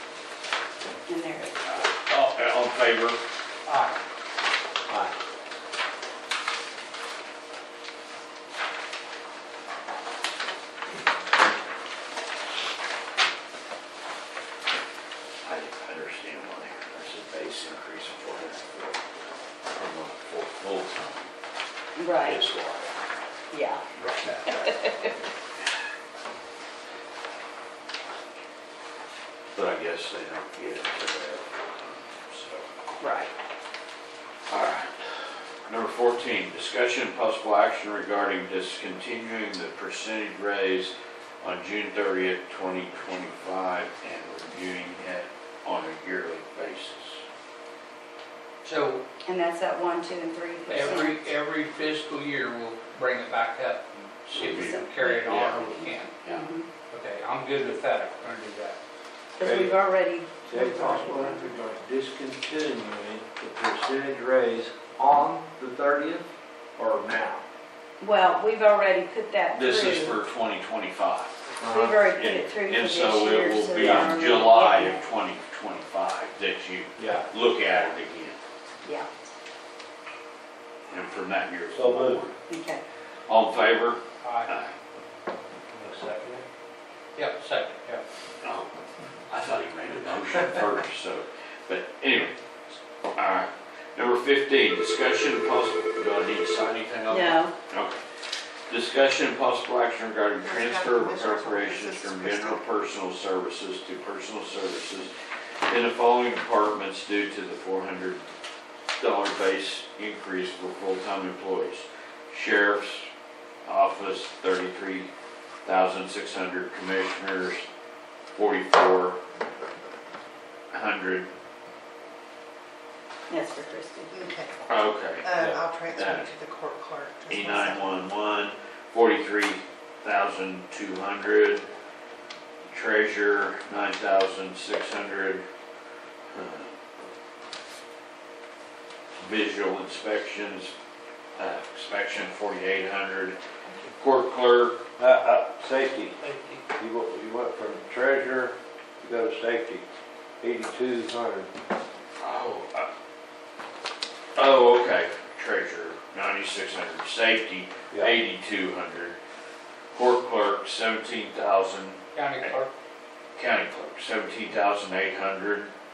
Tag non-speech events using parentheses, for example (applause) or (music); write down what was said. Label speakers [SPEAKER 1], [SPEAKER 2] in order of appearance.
[SPEAKER 1] favor?
[SPEAKER 2] Aye.
[SPEAKER 1] Aye.
[SPEAKER 3] I understand why there's a base increase of four hundred from a full, full time.
[SPEAKER 4] Right,
[SPEAKER 3] That's why.
[SPEAKER 4] yeah.
[SPEAKER 3] Right. But I guess they don't get it to their full time, so.
[SPEAKER 4] Right.
[SPEAKER 3] All right. Number fourteen, discussion and possible action regarding discontinuing the percentage raise on June thirtieth, twenty twenty-five and reviewing it on a yearly basis.
[SPEAKER 2] So
[SPEAKER 4] And that's that one, two, and three
[SPEAKER 2] every,
[SPEAKER 4] percent.
[SPEAKER 2] every fiscal year, we'll bring it back up and see if we can carry it on or we can't.
[SPEAKER 3] Yeah.
[SPEAKER 2] Okay, I'm good with that, I'm gonna do that.
[SPEAKER 4] Mm-hmm. Because we've already.
[SPEAKER 5] Is it possible if we're going to discontinue the percentage raise on the thirtieth or now?
[SPEAKER 4] Well, we've already put that through.
[SPEAKER 3] This is for 2025.
[SPEAKER 4] We've
[SPEAKER 5] Uh,
[SPEAKER 4] already put it through for
[SPEAKER 3] And
[SPEAKER 4] this
[SPEAKER 3] so it
[SPEAKER 4] year.
[SPEAKER 3] will
[SPEAKER 4] we
[SPEAKER 3] be
[SPEAKER 4] are
[SPEAKER 3] in July
[SPEAKER 4] already-
[SPEAKER 3] of 2025 that you
[SPEAKER 5] Yeah.
[SPEAKER 3] look at it again,
[SPEAKER 4] Yeah,
[SPEAKER 3] and from that year
[SPEAKER 5] So
[SPEAKER 3] forward.
[SPEAKER 5] moved.
[SPEAKER 4] okay.
[SPEAKER 3] All in favor?
[SPEAKER 2] Aye.
[SPEAKER 5] Second.
[SPEAKER 2] Yep, second, yep.
[SPEAKER 3] Oh, I thought he made a
[SPEAKER 5] (laughs)
[SPEAKER 3] motion first, so, but anyway. All right. Number 15, discussion and possible, do I need to sign anything on that?
[SPEAKER 4] No,
[SPEAKER 3] Okay. Discussion and possible action regarding
[SPEAKER 6] There's gotta
[SPEAKER 3] transfer
[SPEAKER 6] be
[SPEAKER 3] of
[SPEAKER 6] this one.
[SPEAKER 3] appropriations
[SPEAKER 6] This is
[SPEAKER 3] from
[SPEAKER 6] Kristen.
[SPEAKER 3] general personal services to personal services in the following departments due to the four hundred dollar base increase for full-time employees. Sheriff's office, thirty-three thousand six hundred, commissioners, forty-four hundred.
[SPEAKER 4] that's for Christie.
[SPEAKER 6] Okay,
[SPEAKER 3] Okay.
[SPEAKER 6] um, I'll transfer
[SPEAKER 3] Yeah.
[SPEAKER 6] it to the court clerk. That's
[SPEAKER 3] E
[SPEAKER 6] my
[SPEAKER 3] nine
[SPEAKER 6] second.
[SPEAKER 3] one one, forty-three thousand two hundred. Treasure, nine thousand six hundred. Uh, Visual inspections, uh, inspection forty-eight hundred. Court clerk,
[SPEAKER 5] Uh, uh, safety, you went, you went from treasurer to go to safety, eighty-two hundred.
[SPEAKER 3] oh, uh, oh, okay, treasurer, ninety-six hundred, safety,
[SPEAKER 5] Yeah.
[SPEAKER 3] eighty-two hundred. Court clerk, seventeen thousand,
[SPEAKER 2] County clerk,
[SPEAKER 3] County clerk, seventeen thousand eight hundred.